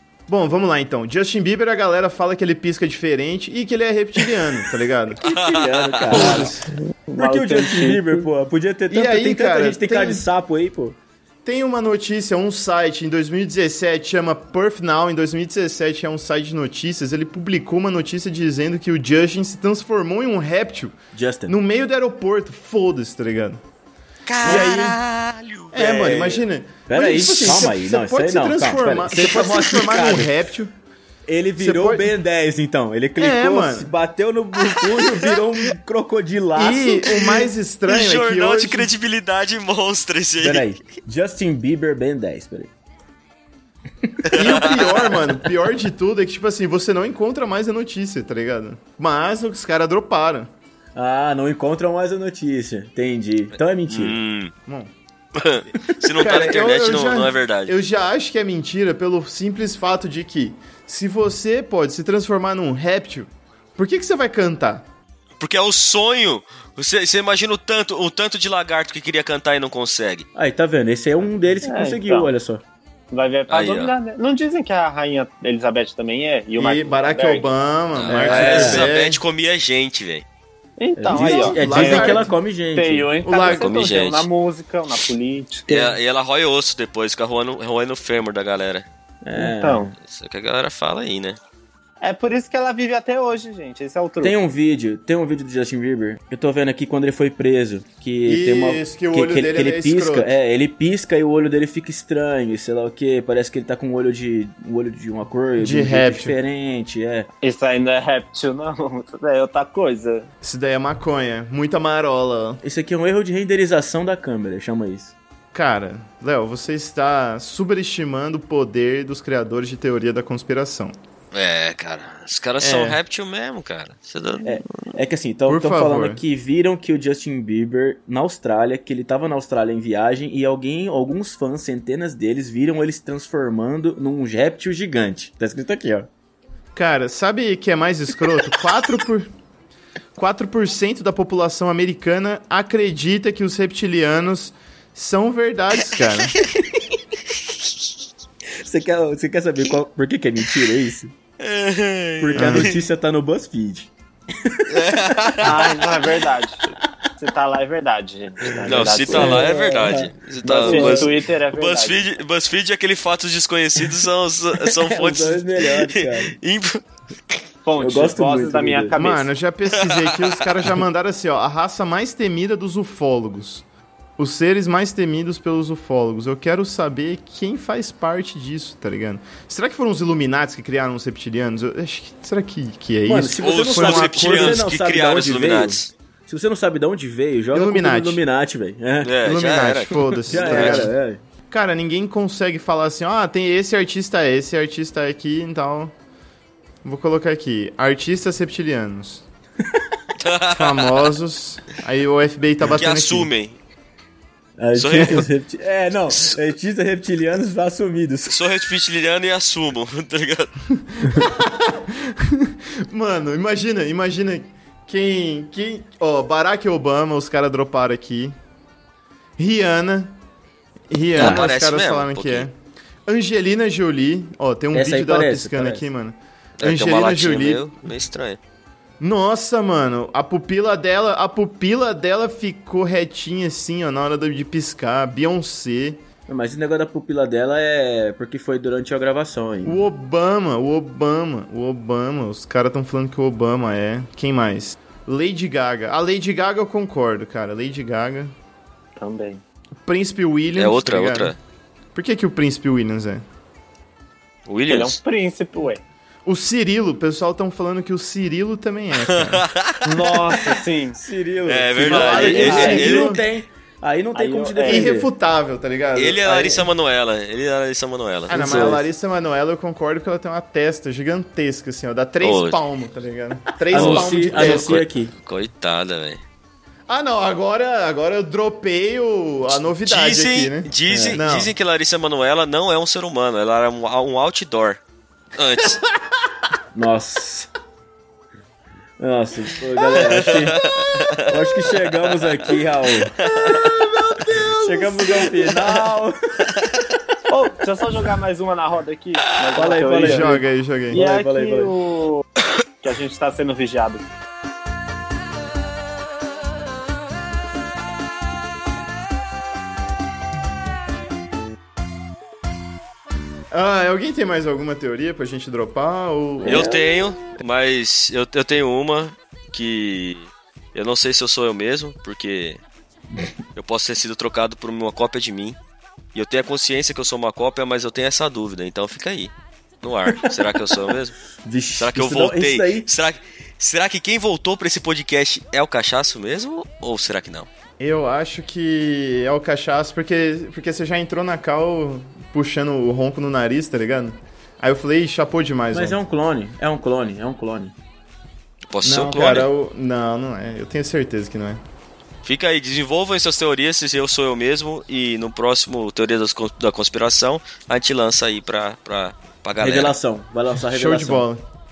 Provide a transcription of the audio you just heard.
Bom, vamos lá então. Justin Bieber, a galera fala que ele pisca diferente e que ele é reptiliano, tá ligado? Reptiliano, cara. Por que o Justin Bieber, pô? Podia ter tanto, aí, tem tanta cara, gente que tem tem- cara de sapo aí, pô. Tem uma notícia, um site em 2017 chama Perth Now, em 2017 é um site de notícias, ele publicou uma notícia dizendo que o Justin se transformou em um réptil Justin. no meio do aeroporto. Foda-se, tá ligado? Caralho! É, mano, imagina. tipo Pera Mas, aí, calma cê- aí, cê não, isso pode aí se não, calma, transformar, pera aí. Você Deixa pode eu se transformar explicar. né? num réptil. Ele virou pode- É, o Ben 10, então. Ele clicou, mano. se bateu no punho, virou um crocodilaço. E o mais estranho é que jornal hoje... de credibilidade monstra esse aí. Peraí, Justin Bieber Ben 10, peraí. E o pior, mano, o pior de tudo é que, tipo assim, você não encontra mais a notícia, tá ligado? Mas os caras droparam. Ah, não encontram mais a notícia. Entendi. Então é mentira. Hum. Bom. Se não tá na Cara, internet, eu- eu não, já- não é verdade. Eu já acho que é mentira pelo simples fato de que se você pode se transformar num réptil, por que, que você vai cantar? Porque é o sonho. Você, você imagina o tanto, o tanto de lagarto que queria cantar e não consegue. Aí, tá vendo? Esse é um deles que É, conseguiu, então. olha só. Vai ver pra Aí, todo ó. lugar, né? Não dizem que a rainha Elizabeth também é? E o Mark e Barack Zuckerberg? Obama, Mark a Zuckerberg. Elizabeth comia gente, velho. Então, Diz- aí, ó. é, Lagarto. dizem que ela come gente. Feio, hein? O Cada Lago- setor Come tem um gente. Na música, um na política. E, a- e ela rói osso depois, fica roendo, roendo o fêmur da galera. É. Então, Isso é o que a galera fala aí, né? é por isso que ela vive até hoje, gente. Esse é o truque. Tem um vídeo, tem um vídeo do Justin Bieber. Eu tô vendo aqui quando ele foi preso. Que tem uma. Isso, que o olho dele é pisca. escroto. É, ele pisca e o olho dele fica estranho, sei lá o que. Parece que ele tá com um olho de. um olho de uma cor um jeito réptil. diferente, é. Isso aí não é réptil, não. Isso daí é outra coisa. Isso daí é maconha, muita marola. Esse aqui é um erro de renderização da câmera, chama isso. Cara, Léo, você está superestimando o poder dos criadores de teoria da conspiração. É, cara. Os caras É. são réptil mesmo, cara. Você tá- dá- É que assim, estão Por favor. falando aqui, viram que o Justin Bieber na Austrália, que ele tava na Austrália em viagem, e alguém, alguns fãs, centenas deles, viram ele se transformando num réptil gigante. Tá escrito aqui, ó. Cara, sabe o que é mais escroto? 4 por 4% da população americana acredita que os reptilianos são verdades, cara. Você quer, você quer saber qual- por que, que é mentira isso? Porque É. a notícia tá no BuzzFeed. Ah, não é verdade. Se tá lá, é verdade, gente. Não, é Não, verdade, se tá sim. lá é verdade. Se tá Buzzfeed, Buzz- Twitter é verdade. BuzzFeed, BuzzFeed e aquele fatos desconhecidos são, são fontes. dois melhores, cara. Imp- Fonte, Eu gosto vozes muito da minha dele. cabeça. Mano, eu já pesquisei aqui, os caras já mandaram assim, ó, a raça mais temida dos ufólogos. Os seres mais temidos pelos ufólogos. Eu quero saber quem faz parte disso, tá ligado? Será que foram os Illuminati que criaram os reptilianos? Eu acho que- será que, que é Mano, isso? se você Ou são não sabe, os se reptilianos você não que sabe criaram de os onde Illuminati. veio, se você não sabe de onde veio, joga Illuminati. Illuminati. no Illuminati, velho. É. É, já era. Illuminati, foda-se. Já tá ligado? era, é. Cara, ninguém consegue falar assim, ah, tem esse artista, esse artista aqui, então... Vou colocar aqui, artistas reptilianos. Famosos. Aí o FBI tá Que batendo aqui. assumem. Sou Artistas repti- É, não. Artistas reptilianos assumidos. Sou reptiliano e assumo, tá ligado? Mano, imagina, imagina quem... quem ó, Barack Obama, os caras droparam aqui. Rihanna. Ela Rihanna, os aparece caras mesmo, falaram um que é. Angelina Jolie. Ó, tem um Essa aí vídeo dela parece, piscando parece. aqui, mano. É, tem uma Angelina latinha Jolie. meio, meio estranha. Nossa, mano, a pupila dela, a pupila dela ficou retinha assim, ó, na hora do- de piscar. Beyoncé, Mas esse negócio da pupila dela é porque foi durante a gravação ainda. o Obama, o Obama, o Obama. Os caras estão falando que o Obama é. Quem mais? Lady Gaga. A Lady Gaga eu concordo, cara. Lady Gaga. Também. Príncipe tá William. É outra, outra. Por que que o Príncipe Williams é? Ele é um Williams? príncipe, ué. O Cirilo, o pessoal estão falando que o Cirilo também é, cara. Nossa, sim. Cirilo. É se verdade, falar ele- desse ele- aí ele- não tem. Aí não tem Aí como eu- te é. defender. Irrefutável, tá ligado? Ele é a Aí- Larissa Manoela. Ele é a Larissa Manoela. Ah, não, mas a Larissa Manoela, eu concordo que ela tem uma testa gigantesca, assim, ó. Dá três Ô. palmos, tá ligado? Três palmos de Anuncie, testa. anuncie aqui. Coitada, velho. Ah, não, agora, agora eu dropei o- a novidade Dizem, aqui, né? dizem, É, não. dizem que Larissa Manoela não é um ser humano, ela era um, um outdoor. Antes. Nossa. Nossa, pô, galera, acho que, acho que chegamos aqui, Raul. Ah, Chegamos ao final. Ô, deixa eu só jogar mais uma na roda aqui. é Mais Fala uma aí, fala teoria. aí. Joga aí, joga aí. E Fala é aí, fala aí, que fala aí. o... Que a gente tá sendo vigiado. Ah, alguém tem mais alguma teoria pra gente dropar? Ou... Eu tenho, mas eu, eu tenho uma que eu não sei se eu sou eu mesmo, porque eu posso ter sido trocado por uma cópia de mim. E eu tenho a consciência que eu sou uma cópia, mas eu tenho essa dúvida, então fica aí, no ar. Será que eu sou eu mesmo? Vixe, Será que eu isso não- voltei? Isso daí, será, que, será que quem voltou pra esse podcast é o cachaço mesmo? Ou será que não? Eu acho que é o cachaço, porque, porque você já entrou na cal puxando o ronco no nariz, tá ligado? Aí eu falei, "Ih, chapou demais, mas é ó." um clone, é um clone, é um clone. Posso ser Não, um clone? cara, eu- não, não é. Eu tenho certeza que não é. Fica aí, desenvolvam suas teorias se eu sou eu mesmo. E no próximo Teoria das Cons- da Conspiração, a gente lança aí pra, pra, pra galera. Revelação, vai lançar a Show revelação. de bola.